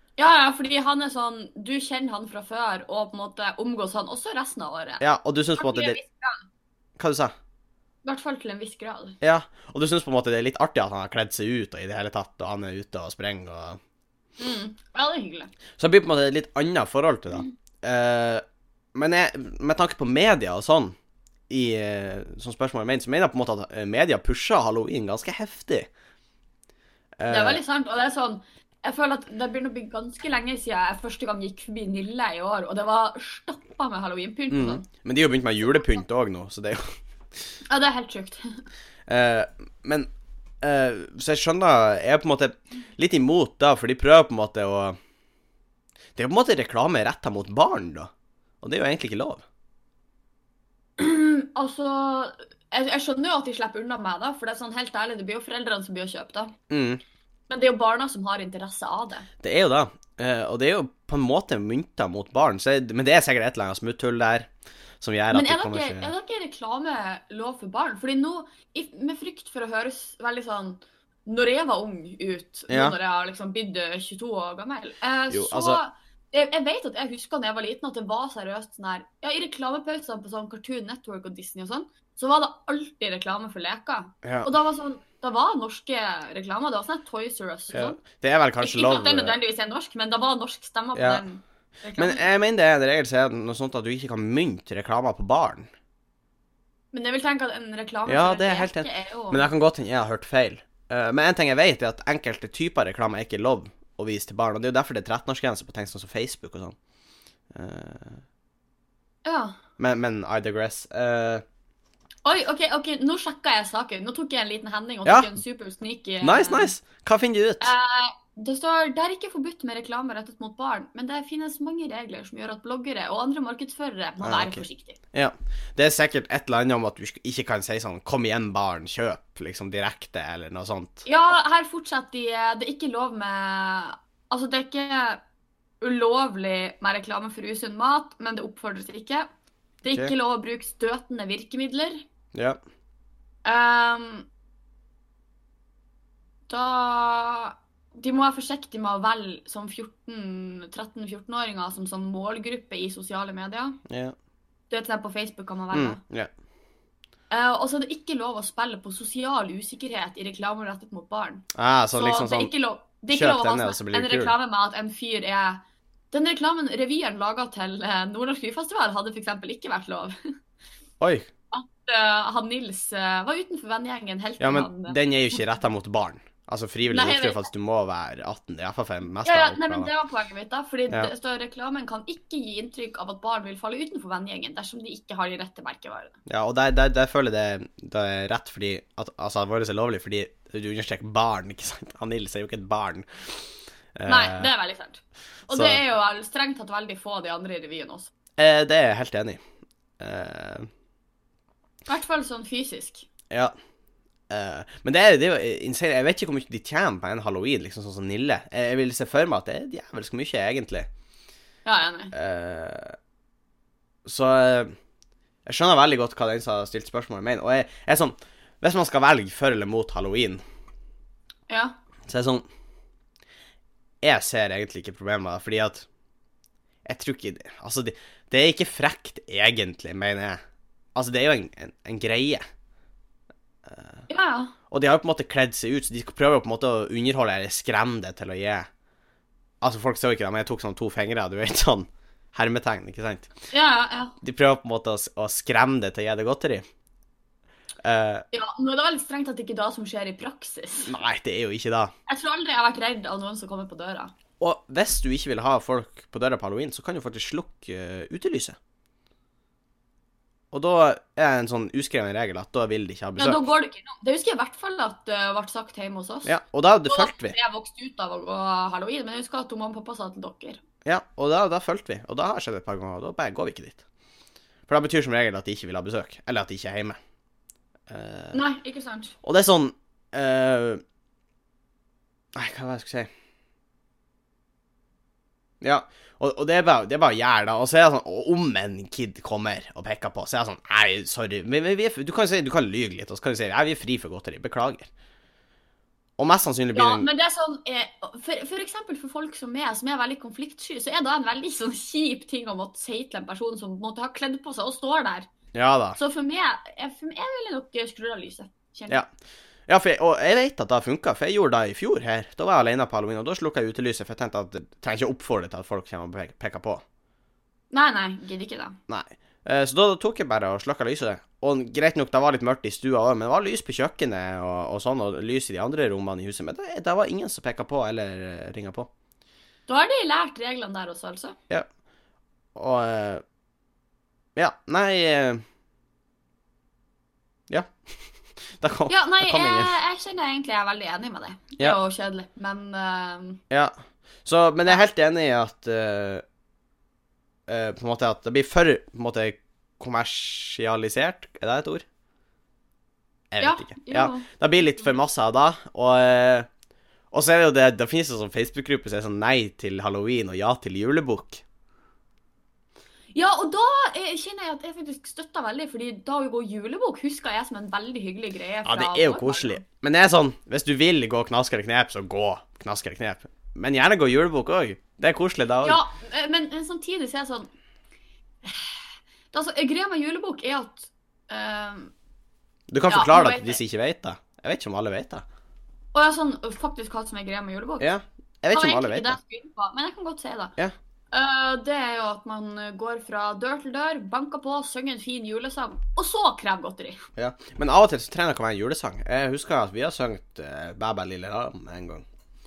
Ja, ja, fordi han er sånn Du kjenner han fra før, og på en måte omgås han også resten av året. Ja, og du syns på en måte Til det en viss grad. Hva du sa I hvert fall til en viss grad. Ja, og du syns på en måte det er litt artig at han har kledd seg ut, og i det hele tatt, og han er ute og sprenger og Mm. Ja, det er hyggelig. Så det blir på en måte et litt annet forhold til det. Eh, men jeg, med tanke på media og sånn, i, eh, som spørsmålet mener, så mener jeg på en måte at eh, media pusher halloween ganske heftig. Det Eh. er veldig sant. Og det er sånn Jeg føler at det begynner å bli ganske lenge siden jeg første gang gikk forbi Nille i år, og det var stappa med halloweenpynt. og mm. sånn. Men de har jo begynt med julepynt òg nå, så det er jo Ja, det er helt sjukt. Eh, men eh, Så jeg skjønner Jeg er på en måte litt imot da, for de prøver på en måte å Det er jo på en måte reklame retta mot barn, da. Og det er jo egentlig ikke lov. altså jeg, jeg skjønner jo at de slipper unna meg, da, for det er sånn helt ærlig, det blir jo foreldrene som blir å kjøpe, da. Mm. Men det er jo barna som har interesse av det. Det er jo det. Eh, og det er jo på en måte mynta mot barn, så jeg, men det er sikkert et eller annet smutthull der som gjør at Men det er det kommer ikke, er ikke det ikke reklame lov for barn? Fordi nå, i, med frykt for å høres veldig sånn Når jeg var ung ut, nå Ja. når jeg har liksom blitt eh, 22 år gammel, eh, Jo, så altså- jeg, jeg vet at jeg husker da jeg var liten, at det var seriøst sånn her Ja, i reklamepausene på sånn Cartoon Network og Disney og sånn, så var det alltid reklame for leker. Ja, Og da var sånn Da var norske reklamer. Det var sånn her Toys R Us og ja. sånn. Det er vel Ikke kanskje ikke lov at den nødvendigvis er norsk, men det var norsk stemme på Ja. den. reklamen. Men jeg mener det er en regel som er noe sånt at du ikke kan mynte reklamer på barn. Men jeg vil tenke at en reklame Ja, for en det er helt leke er jo Men det kan godt hende jeg har hørt feil. Eh, men en ting jeg vet, er at enkelte typer reklame er ikke lov å vise til barn. Og det er jo derfor det er 13-årsgrense på ting sånn som Facebook og sånn. Eh, Ja. men, men I digress. Eh, Oi, OK, ok, nå sjekka jeg saken. Nå tok jeg en liten hending og Ja. tok en super sneaky eh, nice, nice! Hva finner du ut? eh, det står det er ikke forbudt med reklame rettet mot barn, men det finnes mange regler som gjør at bloggere og andre markedsførere må Ah, være ok. forsiktige. Ja. Det er sikkert et eller annet om at du sk- ikke kan si sånn 'Kom igjen, barn. Kjøp.' liksom direkte, eller noe sånt. Ja, her fortsetter de eh, Det er ikke lov med Altså, det er ikke ulovlig med reklame for usunn mat, men det oppfordres ikke. Det er Ok. ikke lov å bruke støtende virkemidler. Ja. Ehm, da De må være forsiktige med å velge som 14 13-14-åringer som sånn målgruppe i sosiale medier. ja. Du vet, sånn på Facebook kan man velge. Mm, ja. Eh, og så er det ikke lov å spille på sosial usikkerhet i reklamer rettet mot barn. Ah, så, liksom det er sånn ikke lov, det er ikke kjøp lov å denne, ha og så sånn, blir en du kul. reklame med at en fyr er Den reklamen revyen laga til eh, Nordnorsk byfestival, hadde f.eks. ikke vært lov. Oi. Eh, han Nils eh, var utenfor vennegjengen helt til Ja, han men den er jo ikke retta mot barn. Altså frivillig Nei, jeg utstyr, vet for at du må være 18. Det er iallfall for en mest Ja, ja, av nei, men oppgavene. Det var poenget mitt. da, fordi Ja. det står Reklamen kan ikke gi inntrykk av at barn vil falle utenfor vennegjengen dersom de ikke har de rette merkevarene. Ja, og der, der, der føler jeg det, det er rett fordi at, Altså, vårt er lovlig fordi du understreker barn, ikke sant? Han Nils er jo ikke et barn. Eh, Nei, det er veldig sant. Og så- det er jo vel strengt tatt veldig få av de andre i revyen også. eh, det er jeg helt enig i. Eh, I hvert fall sånn fysisk. ja. Eh, men det er, det er jo insane. Jeg vet ikke hvor mye de tjener på en halloween, liksom sånn som Nille. Jeg, jeg vil se for meg at det er djevelsk mye, egentlig. Ja, jeg er enig. Eh, så eh, jeg skjønner veldig godt hva den som har stilt spørsmålet, mener. Og jeg, jeg er sånn Hvis man skal velge for eller mot halloween, Ja. Så det er sånn Jeg ser egentlig ikke problemet med det, fordi at Jeg tror ikke det Altså, det, det er ikke frekt, egentlig, mener jeg. Altså, det er jo en, en, en greie. ja, ja. Og de har jo på en måte kledd seg ut, så de prøver jo på en måte å underholde eller skremme det til å gi Altså, folk ser jo ikke det, men jeg tok sånn to fingre, du vet, sånn hermetegn, ikke sant? Ja, ja, ja. De prøver på en måte å, s- å skremme det til å gi deg godteri. Eh, ja. Nå er det veldig strengt at det ikke er det som skjer i praksis. nei, det er jo ikke det. Jeg tror aldri jeg har vært redd av noen som kommer på døra. Og hvis du ikke vil ha folk på døra på halloween, så kan du faktisk slukke eh, utelyset. Og da er en sånn uskreven regel at da vil de ikke ha Ja, da besøk. går du ikke innom. Det husker jeg i hvert fall at det ble sagt hjemme hos oss. Ja, og da det Og fulgte vi. Jeg vokste ut av å gå halloween, men jeg husker at hun mamma og pappa sa til dere. Ja, og da, da fulgte vi. Og da har det skjedd et par ganger, og da bare går vi ikke dit. For det betyr som regel at de ikke vil ha besøk, eller at de ikke er hjemme. Eh, Nei, ikke sant? og det er sånn eh, Nei, hva var det jeg skulle si? Ja, og, og det er bare, det er bare å gjøre det. Og så er det sånn, og om en kid kommer og peker på, så er det sånn Nei, sorry. Men, men vi er, f- du, kan si, du kan lyge litt, og så kan du si Nei, vi er fri for godteri. Beklager. Og mest sannsynlig blir Ja, det en men det er sånn, eh, for, for eksempel for folk som meg, som er veldig konfliktsky, så er det en veldig sånn kjip ting å måtte si til en person som måtte ha kledd på seg og står der. Ja da. Så for meg, jeg- for meg ville jeg nok skru av lyset. kjenner Ja. jeg. Ja, for jeg, og jeg vet at det har funka, for jeg gjorde det i fjor her. Da var jeg alene på halloween, og da slukka jeg utelyset, for jeg tenkte at jeg trenger ikke oppfordre til at folk kommer og pe- peker på. Nei, nei, gidder ikke det. Nei. Eh, Så da tok jeg bare og slukka lyset. Og greit nok, det var litt mørkt i stua òg, men det var lys på kjøkkenet og, og sånn, og lys i de andre rommene i huset. Men det, det var ingen som peka på eller ringa på. Da har de lært reglene der også, altså. Og eh, Ja, nei eh, Ja. Da kom, Ja, nei, da jeg, kom ingen. jeg kjenner egentlig jeg er veldig enig med deg. Det er Ja. jo kjedelig, men eh, Ja. Så, men jeg er helt enig i at eh, eh, På en måte at det blir for på en måte, kommersialisert. Er det et ord? Jeg vet ikke. jo. Ja. Det blir litt for masse av det. Og, eh, og så er det jo det Det finnes jo sånn Facebook-gruppe som er sånn nei til halloween og ja til julebukk. Ja, og da eh, kjenner jeg at jeg faktisk støtter veldig, fordi da vi går julebok, husker jeg som en veldig hyggelig greie. Ja, fra det er jo vår koselig. barndom. Men det er sånn Hvis du vil gå knask eller knep, så gå knask eller knep. Men gjerne gå julebukk òg. Det er koselig, det òg. Ja, eh, men, men samtidig så er det sånn Det er altså, Greia med julebok er at eh, Du kan Ja, forklare nå det vet til de som ikke vet det. Jeg vet ikke om alle vet det. Og jeg er sånn faktisk hva som er greia med julebok. Ja. Jeg vet Det ikke om var alle egentlig vet ikke det det. jeg skulle inn på, Men jeg kan godt si det. Ja. Eh, det er jo at man går fra dør til dør, banker på, synger en fin julesang, og så krever godteri. Ja. Men av og til så trenger dere meg en julesang. Jeg husker at vi har sunget uh, 'Bæ bæ lille lam' en gang.